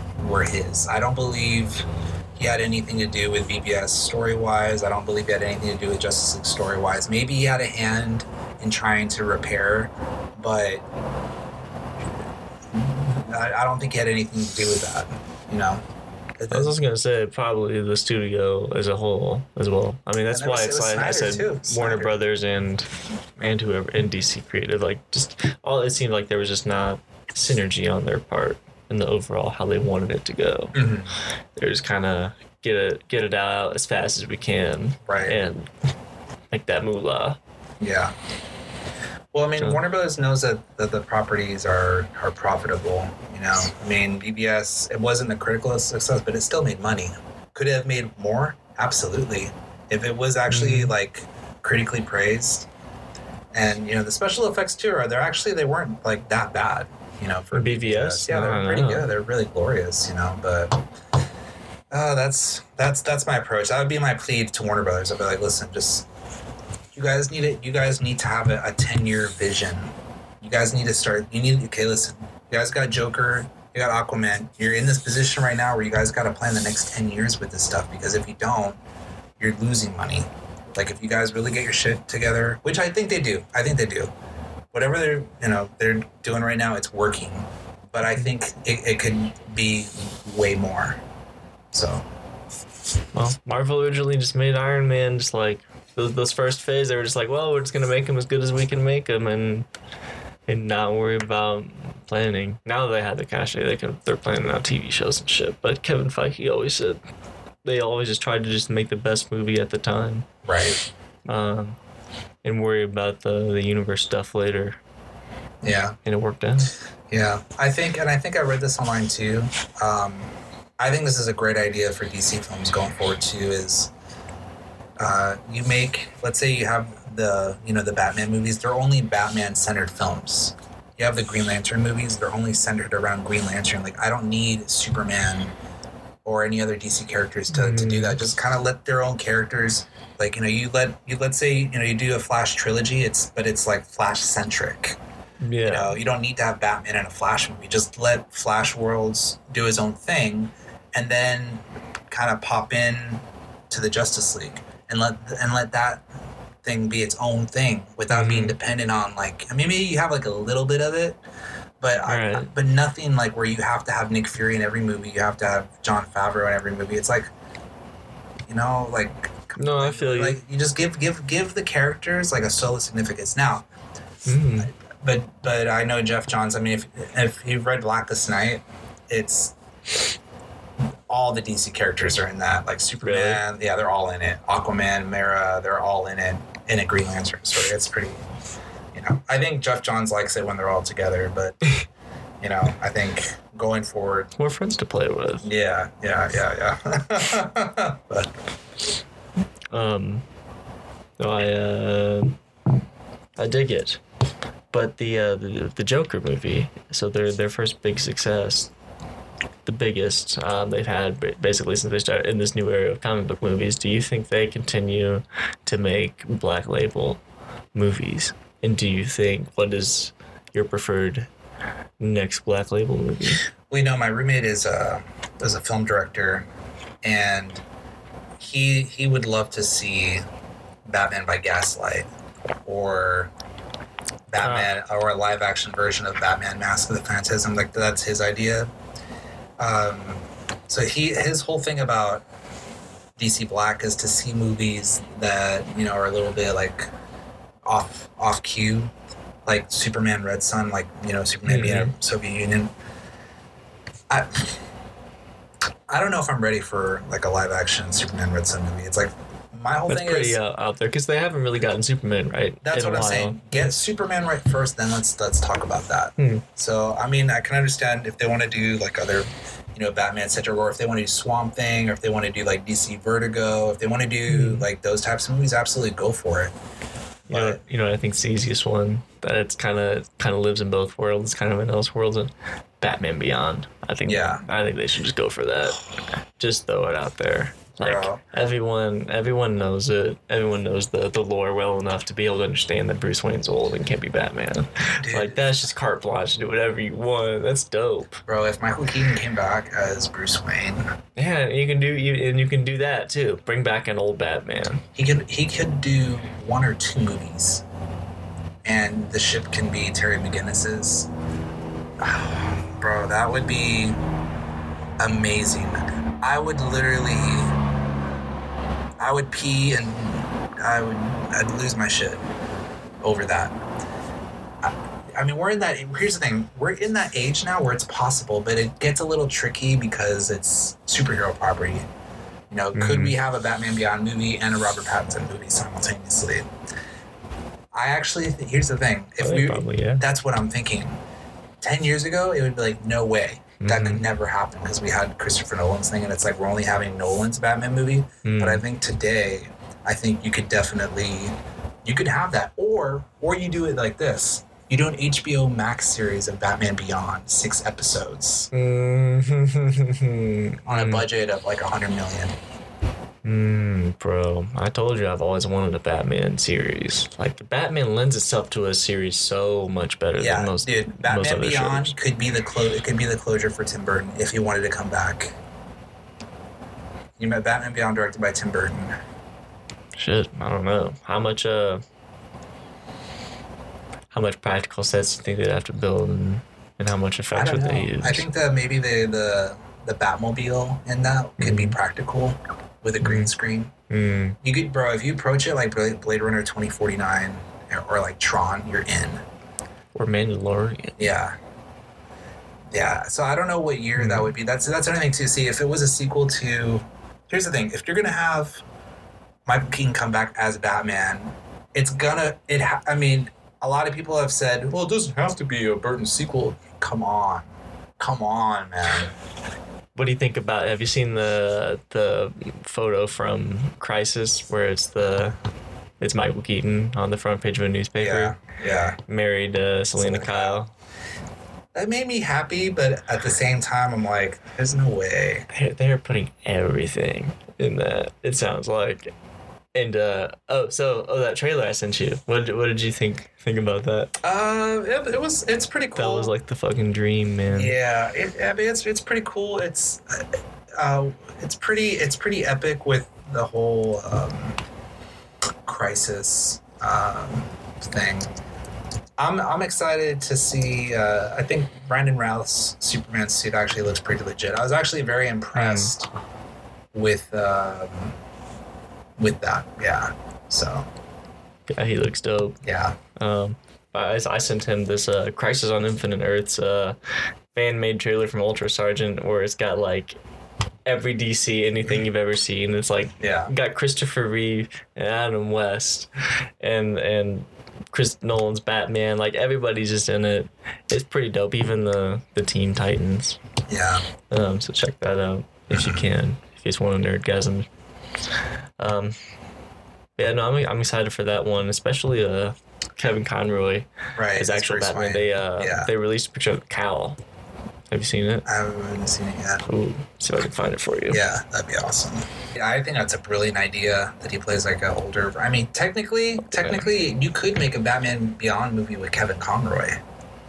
were his. I don't believe he had anything to do with VBS story wise. I don't believe he had anything to do with Justice League story wise. Maybe he had a hand in trying to repair, but I, I don't think he had anything to do with that. You know, I was also gonna say probably the studio as a whole as well. I mean that's never why said it's it was like I Snyder, said too. Warner Snyder. Brothers and and whoever and DC Creative like just all it seemed like there was just not synergy on their part in the overall how they wanted it to go. Mhm. They're just kind of get it get it out as fast as we can Right. and make that moolah. yeah. Well, I mean, So- Warner Brothers knows that, that the properties are are profitable. You know, I mean, BBS it wasn't a critical success, but it still made money. Could it have made more? Absolutely. If it was actually like critically praised, and you know, the special effects too are they're actually they weren't like that bad. You know, for For BVS? yeah, No, they're no, pretty no. good. They're really glorious. You know, but. Uh, that's that's that's my approach. That would be my plead to Warner Brothers. I'd be like, listen, just you guys need it. You guys need to have a, a ten year vision. You guys need to start. You need okay. Listen, you guys got Joker. You got Aquaman. You're in this position right now where you guys got to plan the next ten years with this stuff because if you don't, you're losing money. Like if you guys really get your shit together, which I think they do. I think they do. Whatever they're you know they're doing right now, it's working. But I think it, it could be way more. So Well, Marvel originally just made Iron Man just like those, those first phase. They were just like, well, we're just gonna make him as good as we can make him, and and not worry about planning. Now they had the cachet, they can they're planning out TV shows and shit. But Kevin Feige always said they always just tried to just make the best movie at the time, right. um, and worry about the the universe stuff later. Yeah. And it worked out. Yeah, I think, and I think I read this online too. Um, I think this is a great idea for DC films going forward too. Is uh, you make, let's say, you have the you know the Batman movies. They're only Batman centered films. You have the Green Lantern movies. They're only centered around Green Lantern. Like I don't need Superman or any other DC characters to, to do that. Just kind of let their own characters. Like you know, you let you let's say you know you do a Flash trilogy. It's but it's like Flash centric. You Yeah. know, you don't need to have Batman in a Flash movie. Just let Flash Worlds do his own thing, and then kind of pop in to the Justice League and let and let that thing be its own thing without being Mhm. dependent on like. I mean, maybe you have like a little bit of it, but I, Right. but nothing like where you have to have Nick Fury in every movie. You have to have John Favreau in every movie. It's like, you know, like No, I feel you. like you just give give give the characters like a solo significance. Now, Mm. but but I know Jeff Johns. I mean, if if you've read Blackest Night, it's all the DC characters are in that. Like Superman, yeah, they're all in it. Aquaman, Mara, they're all in it. In a Green Lantern story, it's pretty. You know, I think Jeff Johns likes it when they're all together, but you know, I think going forward, More friends to play with. yeah, yeah, yeah, yeah. but Um, no, I uh, I dig it, but the uh, the, the Joker movie, so their their first big success, the biggest um, they've had ba- basically since they started in this new area of comic book movies. Do you think they continue to make Black Label movies, and do you think what is your preferred next Black Label movie? Well, you know, my roommate is a is a film director, and he he would love to see Batman by Gaslight or Batman or a live action version of Batman Mask of the Phantasm. Like that's his idea. Um, so he his whole thing about DC Black is to see movies that you know are a little bit like off off cue like Superman Red Sun, like you know Superman being a Soviet Union. I I don't know if I'm ready for like a live action Superman Red Sun movie. It's like my whole That's thing pretty is uh, out there because they haven't really gotten Superman right. that's in a what I'm while. saying. Get Superman right first, then let's let's talk about that. Hmm. So I mean, I can understand if they want to do like other, you know, Batman etc., or if they want to do Swamp Thing, or if they want to do like DC Vertigo, if they want to do Hmm. like those types of movies, absolutely go for it. You know, But- you know, I think it's the easiest one that it's kind of kind of lives in both worlds. It's kind of an Elseworlds and Batman Beyond. I think. Yeah. I think they should just go for that. Just throw it out there. Like Bro. everyone, everyone knows it. Everyone knows the the lore well enough to be able to understand that Bruce Wayne's old and can't be Batman. Dude. Like that's just carte blanche. Do whatever you want. That's dope. Bro, if Michael Keaton came back as Bruce Wayne, Yeah, you can do you and you can do that too. Bring back an old Batman. he could he could do one or two movies, and the ship can be Terry McGinnis's. Bro, that would be amazing. I would literally, I would pee and I would I'd lose my shit over that. I, I mean, we're in that. Here's the thing: we're in that age now where it's possible, but it gets a little tricky because it's superhero property. You know, could Mhm. we have a Batman Beyond movie and a Robert Pattinson movie simultaneously? I actually th- here's the thing: I if think we, probably yeah. that's what I'm thinking. Ten years ago, it would be like, no way. That Mhm. could never happen because we had Christopher Nolan's thing, and it's like we're only having Nolan's Batman movie. But I think today, I think you could definitely, you could have that, or or you do it like this. You do an HBO Max series of Batman Beyond, six episodes Mm-hmm. Mm. on a budget of like a hundred million. Mm, bro, I told you I've always wanted a Batman series. Like the Batman lends itself to a series so much better Yeah, than most. dude, Batman other Beyond shows. could be the clo- it could be the closure for Tim Burton if he wanted to come back. You met Batman Beyond directed by Tim Burton. Shit, I don't know how much. Uh, how much practical sets do you think they'd have to build, and, and how much I effects don't would know. they use? I think that maybe the the the Batmobile in that could be Mhm. practical with a green Mhm. screen. Mm, You could, bro, if you approach it like Bla- Blade Runner 2049 or- or like Tron, you're in. or Mandalorian. Yeah. Yeah. So I don't know what year that would be. That's that's another thing too. See, if it was a sequel to here's the thing, if you're gonna have Michael Keaton come back as Batman, it's gonna it ha- I mean, a lot of people have said, Well, it doesn't have to be a Burton sequel. Come on. Come on, man. What do you think about? Have you seen the the photo from Crisis where it's the it's Michael Keaton on the front page of a newspaper? Yeah. Yeah. married uh, Selena Selena Kyle. That made me happy, but at the same time I'm like, there's no way. They're, they're putting everything in that. It sounds like. And uh, oh, so oh, that trailer I sent you. What did- what did you think think about that? Uh, it, it was. It's pretty That cool. was like the fucking dream, man. yeah. It, I mean, it's it's pretty cool. It's, uh, it's pretty it's pretty epic with the whole um, crisis um, thing. I'm I'm excited to see. Uh, I think Brandon Routh's Superman suit actually looks pretty legit. I was actually very Hmm. impressed with um, with that. Yeah. So Yeah, he looks dope. yeah. Um, I, I sent him this uh, Crisis on Infinite Earths uh, fan made trailer from Ultra Sergeant, where it's got like every DC Mm. anything you've ever seen. It's like Yeah. got Christopher Reeve and Adam West and and Chris Nolan's Batman. Like everybody's just in it. It's pretty dope. Even the the Teen Titans. Yeah. Um, so check that out if you can. If you just want a nerdgasm. Um, yeah, no, I'm, I'm excited for that one, especially uh Kevin Conroy, Right. his it's actual Bruce Batman. Wayne. They uh Yeah. they released a picture of the cowl. Have you seen it? I haven't seen it yet. Ooh, see if I can find it for you. Yeah, that'd be awesome. Yeah, I think that's a brilliant idea that he plays like an older. I mean, technically, technically, you could make a Batman Beyond movie with Kevin Conroy.